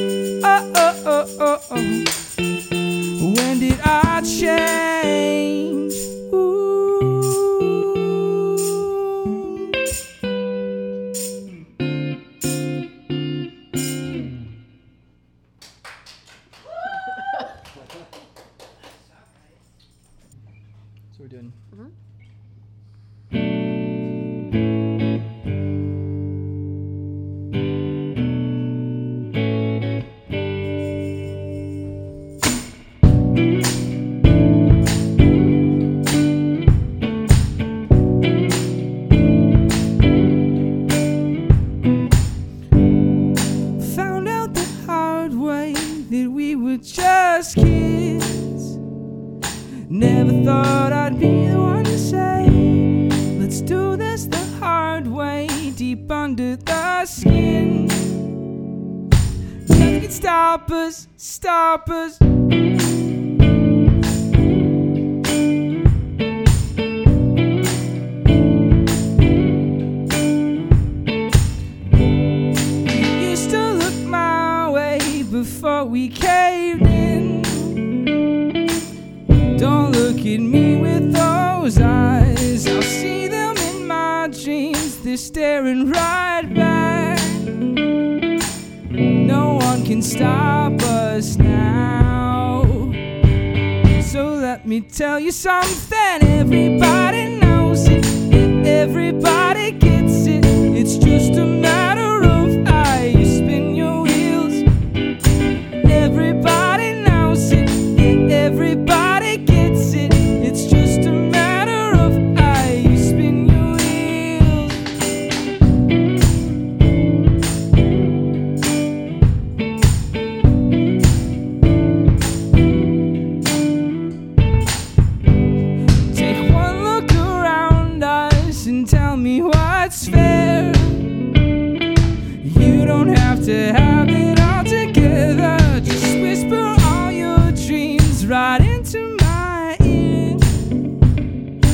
Oh, oh, oh, oh, oh. When did I change? Ooh. So we're doing. Found out the hard way that we were just kids. Never thought I'd be the one to say, Let's do this the hard way, deep under the skin. Nothing can stop us, stop us. used to look my way before we caved in. Don't look at me with those eyes. I'll see them in my dreams. They're staring right back. No one can stop us now. So let me tell you something. Everybody knows it. Everybody gets it. It's just a matter of how you spin your wheels. Everybody knows it. Everybody gets it. It's just a matter of how you spin your wheels. Take one look around us and tell me what's fair. You don't have to have it all together. Just whisper all your dreams right into my ear.